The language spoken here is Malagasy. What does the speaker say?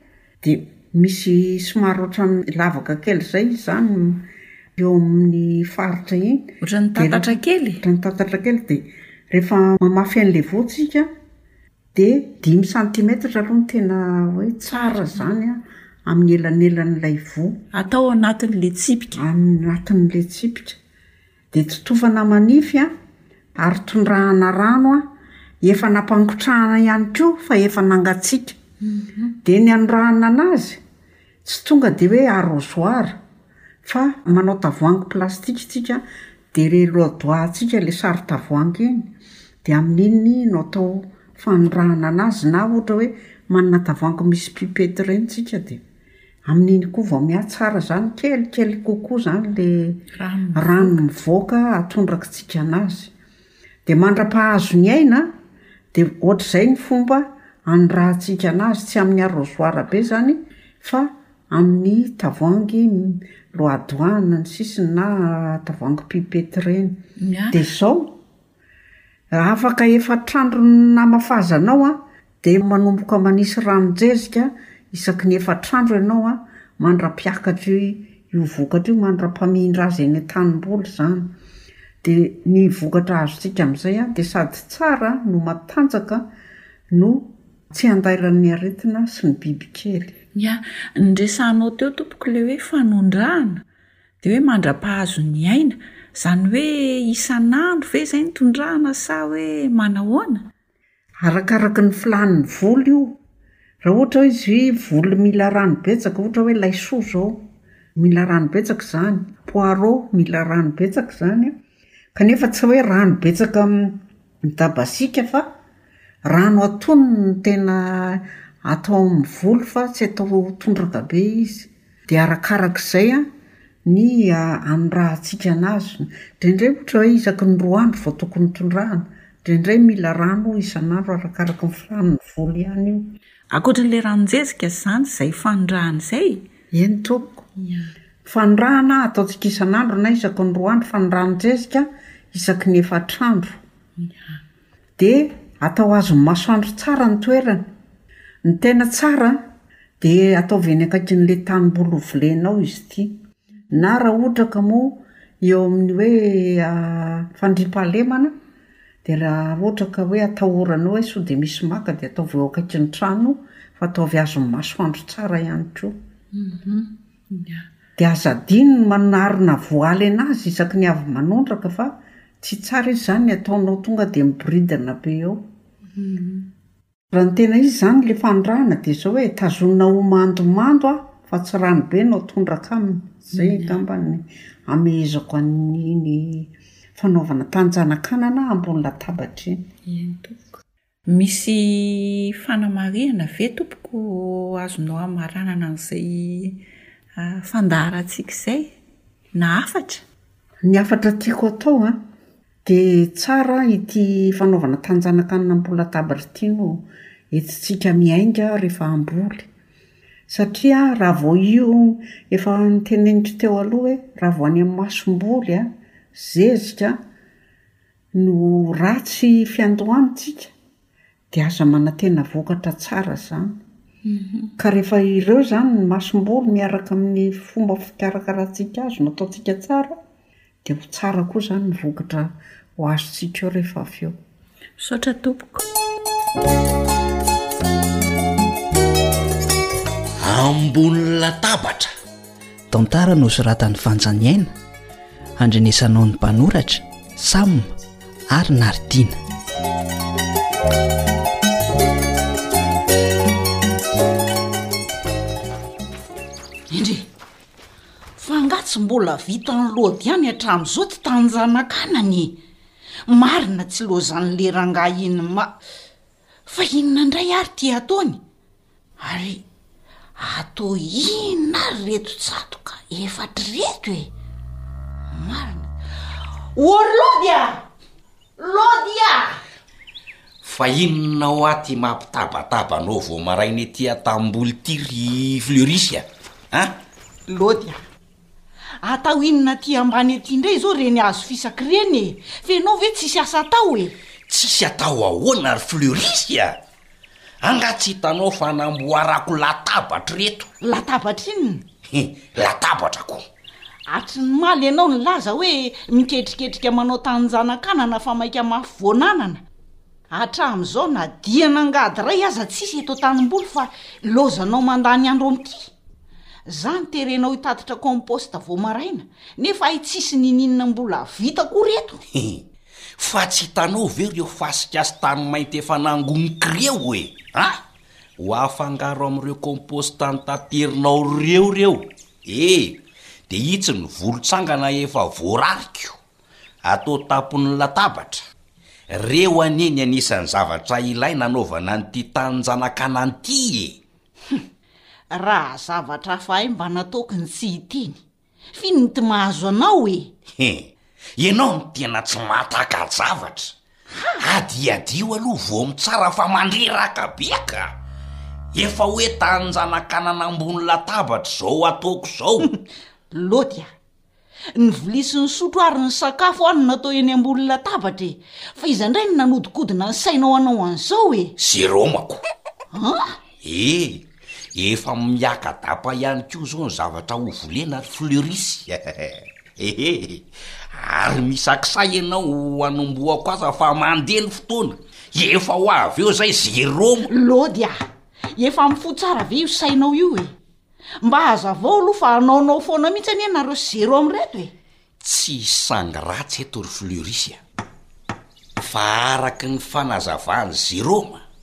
de misy somary ohatrany lavaka kely zay izany eo amin'ny faritra iny Ohatrany tatatra kely? Ohatrany tatatra kely de rehefa mamafy an'le voa tsika De dimy centimetres aloha no tena hoe tsara zany a, amin'ny elanelan'ilay voa. Atao ao anatin'ilay tsipika. Ao anatin'ilay tsipika. De totofana manify a, ary tondrahana rano a, efa nampangotrahana ihany koa fa efa nangatsiaka. De ny anondrahana anazy Tsy tonga dia hoe arrosoir fa manao tavoahangy plastika isika dia re loadoahantsika ilay saron-tavoahangy iny dia amin'iny no atao fanondrahana anazy na ohatra hoe manana tavoahangy misy pipette ireny isika dia amin'iny koa vao mihatsara izany kelikely kokoa izany ilay rano mivoaka atondrakitsika anazy. De mandra-pahazo ny aina de ohatr'izay ny fomba anirahantsika anazy, tsy amin'ny arrosoir be zany fa amin'ny tavoahangy loi douane ny sisiny na tavoahangy pipette ireny. De zao, afaka efatr'andro ny namafazanao an! Dia manomboka manisy ranon-jezika isaky ny efatr'andro ianao mandra-piakatra io vokatra io, mandra-pamindra azy eny an-tanimboly izany. Dia ny vokatra azontsika amin'izay dia sady tsara no matanjaka no tsy andairan'ny aretina sy ny bibikely. Ia, ny resahanao teo tompoko ilay hoe fanondrahana dia hoe mandra-pahazo ny aina, izany hoe isan'andro ve izay no tondrahana sa hoe manahoana? Arakaraky ny filàn'ny volo io, raha ohatra hoe izy volo mila rano betsaka ohatra hoe laisoa izao, mila rano betsaka izany, poireaux mila rano betsaka izany an, kanefa tsy hoe rano betsaka midabasika fa rano atonony no tena atao amin'ny volo fa tsy atao tondraka be izy. Dia arakarak'izay ny anondrahantsika anazy. Indraindray ohatra hoe isaky ny roa andro vao tokony tondrahana. Indraindray mila rano isan'andro arakaraky ny filan'ny voly ihany io. Ankoatran'ilay ranon-jezika izany izay fanondrahana izay? Eny tompoko. Ny fanondrahana ataontsika isan'andro na isaky ny roa andro fa ny ranon-jezika isaky ny efatr'andro. dia atao azon'ny masoandro tsara ny toerany. Ny tena tsara dia ataovy eny akaikin'ilay tanimboly ho volenao izy ity. Na raha ohatra ka moa eo amin'ny hoe fandriampahalemana dia raha ohatra ka hoe atahoranao hoe sao dia misy maka dia ataovy eo akaikin'ny trano fa ataovy azon'ny masoandro tsara ihany koa. Dia aza adino ny manarina voaly anazy isaky ny avy manondraka fa tsy tsara izy izany ny ataonao tonga dia miboridana be eo. Raha ny tena izy izany ilay fanondrahana dia izao hoe tazonina ho mandomando a fa tsy rano be no atondraka aminy. Izay angamba ny hamehezako an'iny fanaovana tanjanakanana ambony latabatra iny. Eny tompoko. Misy fanamarihana ve tompoko azonao hamaranana an'izay fandaharantsika izay? Na hafatra? Ny hafatra tiako atao an, dia tsara ity fanaovana tanjanakanina am-po latabatra ity no entintsika miainga rehefa hamboly. Satria raha vao io efa noteneniko teo aloha hoe raha vao any am-masomboly an, zezika an, no ratsy fiandohantsika dia aza manantena vokatra tsara izany ka rehefa ireo izany ny masom-boly miaraka amin'ny fomba fikarakarantsika azy no ataontsika tsara dia ho tsara koa izany ny vokatra ho azontsika eo rehefa avy eo. Misaotra tompoko. Ambony latabatra Tantara nosoratan'i Vanja Niaina, handrenesanao ny mpanoratra, Sam ary Naritina. tsy mbola vita ny lody ihany hatramin'izao tsy tanjanakana ny marina tsy lozan'le rangahy iny ma fa inona indray ary ty ataony Ary atao inona ary reto tsatoka efatra reto e? Marina. O ry Lody a! Lody a! Fa inona hoa ty mampitabataba anao vao maraina ety an-tanimboly ty ry Fleurisy a? An? Lody a! Atao inona aty ambany ety indray izao ireny hazo fisaky ireny e? Fa ianao ve tsisy asa atao e? Tsisy atao ahoana ry Fleurisy a? Angaha tsy hitanao fa namboarako latabatra ireto? Latabatra inona? He, latabatra ko! Hatry ny maly ianao nilaza hoe miketriketrika manao taninjanakanana fa maika mafy voananana. Hatramin'izao na dia nangady iray aza tsisy eto an-tanimboly fa ilaozanao mandany andro amin'ity. Za niterenao hitatitra compost vao maraina nefa hay tsisy n'ininona mbola vita akory eto. He, Fa tsy hitanao ve ireo fasika sy tany mainty efa nangonika ireo e? A! Ho afangaro amin'ireo compost notaterinao ireo ireo e! Dia hitsy ny volontsangana efa voarariko, atao tampon'ny latabatra. Ireo anie ny anisan'ny zavatra ilaina hanaovana an'ity tanin-janakanana ity e! Hum! Raha zavatra hafa hay mba nataoko ny tsy hiteny. F'ino ny ty mahazo anao e? He, ianao no tena tsy mahataka-javatra. Adihadiho aloha vao mitsara fa mandreraka be ka! Efa hoe tanin-janakanana ambony latabatra izao ataoko izao. Lôty a! Ny vilia sy ny sotro ary ny sakafo aho no natao eny ambony latabatra e! Fa iza indray no nanodikodina ny sainao hanao an'izao e? Jérôme-ko. An? Eh! Efa miakadapa ihany koa izao ny zavatra ho volena ry Fleuris ehe! Ary misakisa ianao ho hanombohako asa fa mandeha ny fotoana, efa ho avy eo izay zéro mo-. Lody ah! Efa mifoha tsara ve io sainao io e? Mba hazavao aloha fa hanaonao foana mihitsy anie nareo zéro amin'ireto e! Tsy hisy sangy ratsy eto ry Fleuris a! Fa araka ny fanazavan'i Jérôme